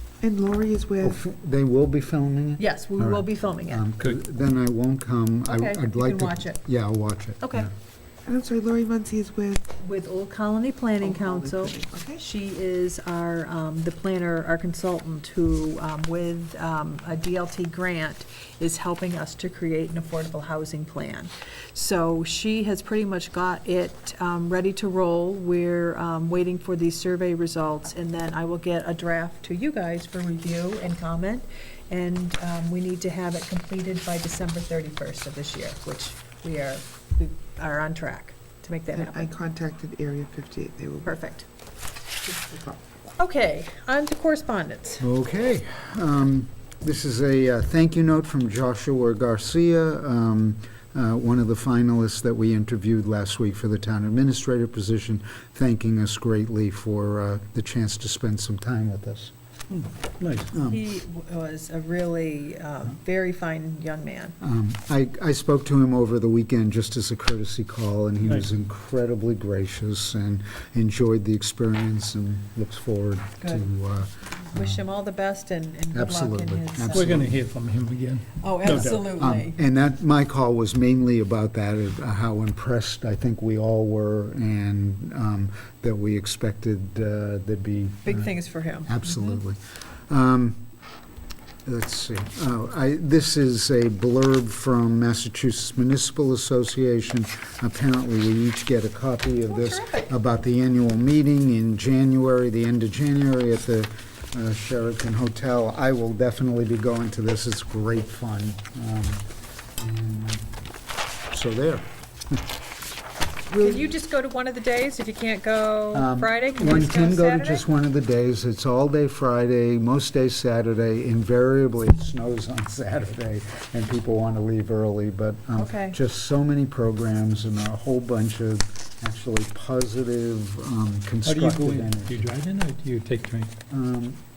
And Lori is Oh, with, f- They will be filming it? Yes, we All will right. be filming it. Um, 'cause Then I won't come. I- Okay, you I'd like can to. watch it. Yeah, I'll watch it. Okay. yeah. I'm sorry, Lori Muncy is with, with Old Colony Planning Oh, Old Colony Council. Planning, okay. She is our, um, the planner, our consultant, who, um, with um, a DLT grant, is helping us to create an affordable housing plan. So she has pretty much got it um, ready to roll. We're um, waiting for these survey results, and then I will get a draft to you guys for review and comment. And um, we need to have it completed by December 31st of this year, which we are, we are on track to make that and happen. I contacted Area 58, they will. Perfect. Okay, on to correspondence. Okay. um, This is a uh, thank you note from Joshua Garcia, um, uh, one of the finalists that we interviewed last week for the town administrator position, thanking us greatly for uh, the chance to spend some time with us. Nice. Um, He was a really uh, very fine young man. Um, I, I spoke to him over the weekend just as a courtesy call, and he was incredibly gracious and enjoyed the experience and looks forward to, uh, Wish him all the best and and good luck in Absolutely, his. We're uh, absolutely. going to hear from him again. Oh, doubt. absolutely. um, and that, my call was mainly about that, uh, how impressed I think we all were, and um, that we expected uh, there'd be. Big uh, things for him. Absolutely. Um, Let's see, Oh, I- this is a blurb from Massachusetts Municipal Association. Apparently, we each get a copy of Oh, this terrific. about the annual meeting in January, the end of January at the uh, Sheraton Hotel. I will definitely be going to this, it's great fun. Um, and uh, So there. Can you just go to one of the days if you can't go Um, Friday? Can you One just go can go to Saturday? just one of the days, it's all day Friday, most days Saturday, invariably it snows on Saturday, and people want to leave early, but um, Okay. just so many programs and a whole bunch of actually positive, um, How do you constructive go in? energy. Do you drive in or do you take train? Um,